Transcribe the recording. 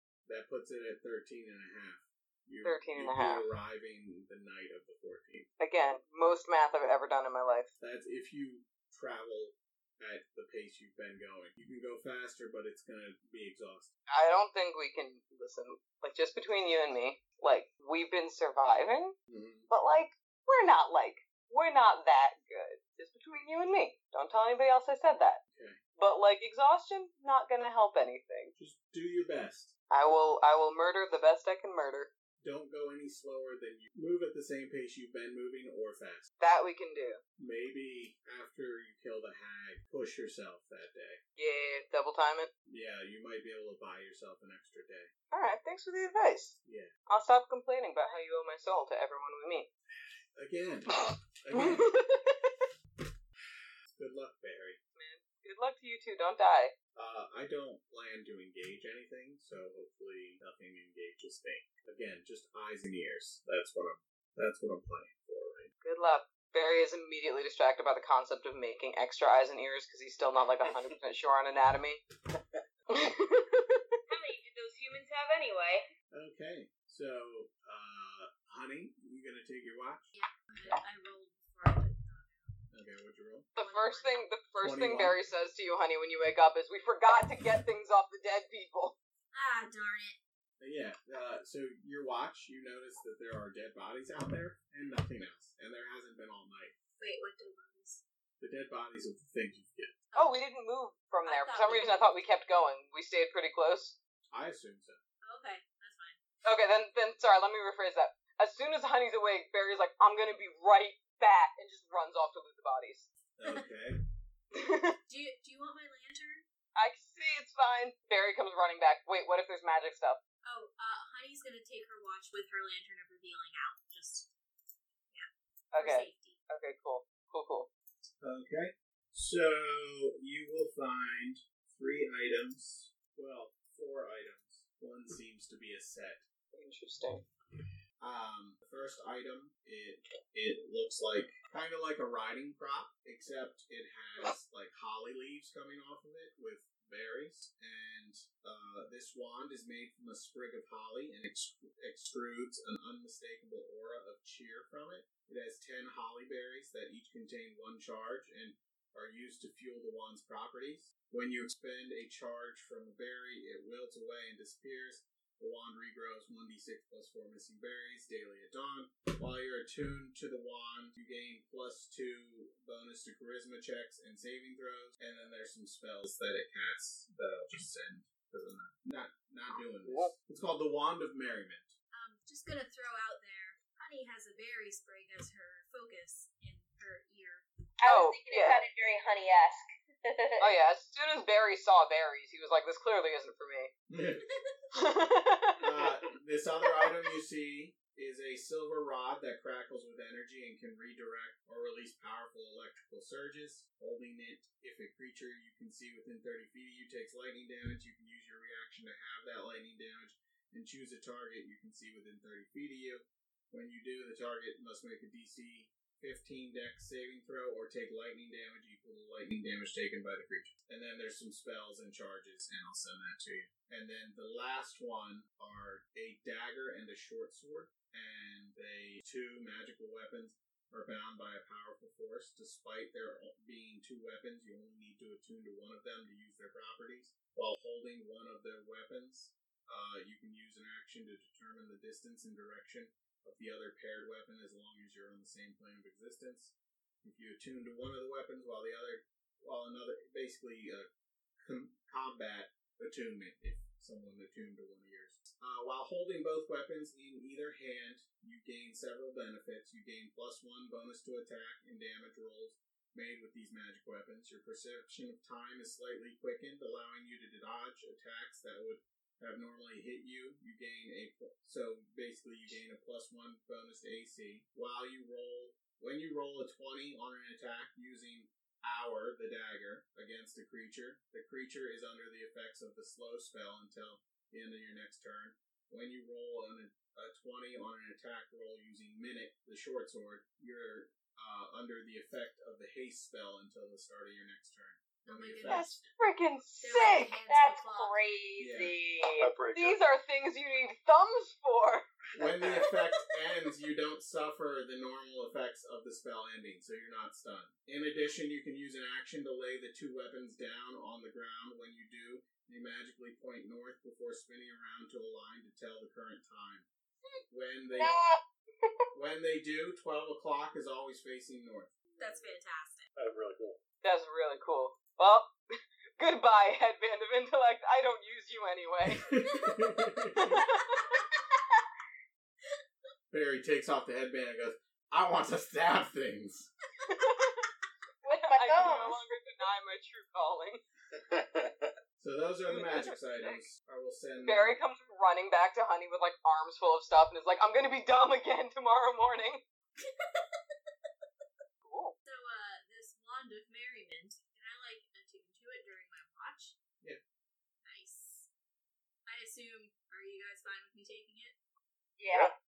That puts it at 13 and a half. You, 13 and a you'd half. Be arriving the night of the 14th. Again, most math I've ever done in my life. That's if you travel at the pace you've been going. You can go faster, but it's going to be exhausting. I don't think we can listen. Like just between you and me, like we've been surviving, but like we're not like we're not that good. Just between you and me. Don't tell anybody else I said that. Okay. But like exhaustion, not gonna help anything. Just do your best. I will I will murder the best I can murder. Don't go any slower than you move at the same pace you've been moving or fast. That we can do. Maybe after you kill the hag, push yourself that day. Yeah, double time it. Yeah, you might be able to buy yourself an extra day. All right, thanks for the advice. Yeah. I'll stop complaining about how you owe my soul to everyone we meet. Again. Again. Good Good luck, Barry. luck to you two. Don't die. Uh, I don't plan to engage anything, so hopefully nothing engages me. Again, just eyes and ears. That's what I'm. That's what I'm playing for. Right? Good luck. Barry is immediately distracted by the concept of making extra eyes and ears because he's still not like 100% sure on anatomy. How many did those humans have anyway? Okay, so uh, honey, you gonna take your watch? I rolled before I went. Okay, what'd you roll? the first thing the first thing 21. Barry says to you, honey, when you wake up is we forgot to get things off the dead people. Ah, darn it. Uh, yeah. Uh, so your watch, you notice that there are dead bodies out there and nothing else, and there hasn't been all night. Wait, what did I lose? The dead bodies of the things you get. Oh, we didn't move from I there. For thought some we- reason I thought we kept going. We stayed pretty close. I assume so. Oh, Okay, that's fine. Okay, then then sorry, let me rephrase that. As soon as Honey's awake, Barry's like, I'm gonna be right back and just runs off to loot the bodies. Okay. Do you, do you want my lantern? I can see it's fine. Barry comes running back. Wait, what if there's magic stuff? Oh, uh, Honey's gonna take her watch with her lantern of revealing out, just for Okay. safety. Okay, cool. Cool, cool. Okay. So you will find three items. Well, four items. One seems to be a set. Interesting. Um, the first item it it looks like kind of like a riding crop, except it has like holly leaves coming off of it with berries. And uh, this wand is made from a sprig of holly and ex- extrudes an unmistakable aura of cheer from it. It has ten holly berries that each contain one charge and are used to fuel the wand's properties. When you expend a charge from a berry, it wilts away and disappears. The wand regrows 1d6 plus 4 missing berries daily at dawn. While you're attuned to the wand, you gain plus 2 bonus to charisma checks and saving throws. And then there's some spells that it casts that I'll just send because I'm not, not, not doing this. It's called the Wand of Merriment. I'm just gonna throw out there, Honey has a berry sprig as her focus in her ear. I Oh, was thinking it yeah. sounded very honey esque. Oh yeah, as soon as Barry saw berries, he was like, "This clearly isn't for me." Uh, this other item you see is a silver rod that crackles with energy and can redirect or release powerful electrical surges. Holding it, if a creature you can see within 30 feet of you takes lightning damage, you can use your reaction to have that lightning damage and choose a target you can see within 30 feet of you. When you do, the target must make a DC 15 dex saving throw or take lightning damage equal to lightning damage taken by the creature. And then there's some spells and charges, and I'll send that to you. And then the last one are a dagger and a short sword, and they two magical weapons are bound by a powerful force. Despite there o- being two weapons, you only need to attune to one of them to use their properties. While holding one of their weapons, uh, you can use an action to determine the distance and direction of the other paired weapon as long as you're on the same plane of existence. If you attune to one of the weapons while the other, while another, basically uh, com- combat attunement if someone attuned to one of yours. Uh, while holding both weapons in either hand, you gain several benefits. You gain plus one bonus to attack and damage rolls made with these magic weapons. Your perception of time is slightly quickened, allowing you to dodge attacks that would have normally hit you. You gain a pl- so basically you gain a plus one bonus to AC while you roll when you roll a twenty on an attack using hour the dagger against a creature. The creature is under the effects of the slow spell until the end of your next turn. When you roll an, a 20 on an attack roll using Minute, the short sword, you're uh, under the effect of the haste spell until the start of your next turn. Oh And my the goodness. effect- That's freaking like sick. hands on That's clock. crazy. That's pretty These good. are things you need thumbs for. when the effect ends, you don't suffer the normal effects of the spell ending, so you're not stunned. In addition, you can use an action to lay the two weapons down on the ground. When you do, they magically point north before spinning around to align to tell the current time. When they Nah, When they do, 12 o'clock is always facing north. That's fantastic. That's really cool. That's really cool. Well, goodbye, headband of intellect. I don't use you anyway. Barry takes off the headband and goes, I want to stab things. With my I can no thumbs. longer deny my true calling. So those are the magic items. I will send. Barry comes running back to Honey with like arms full of stuff and is like, I'm gonna be dumb again tomorrow morning. cool. So, uh, this wand of merriment, can I, like, attune to it during my watch? Yeah. Nice. I assume, are you guys fine with me taking it? Yeah.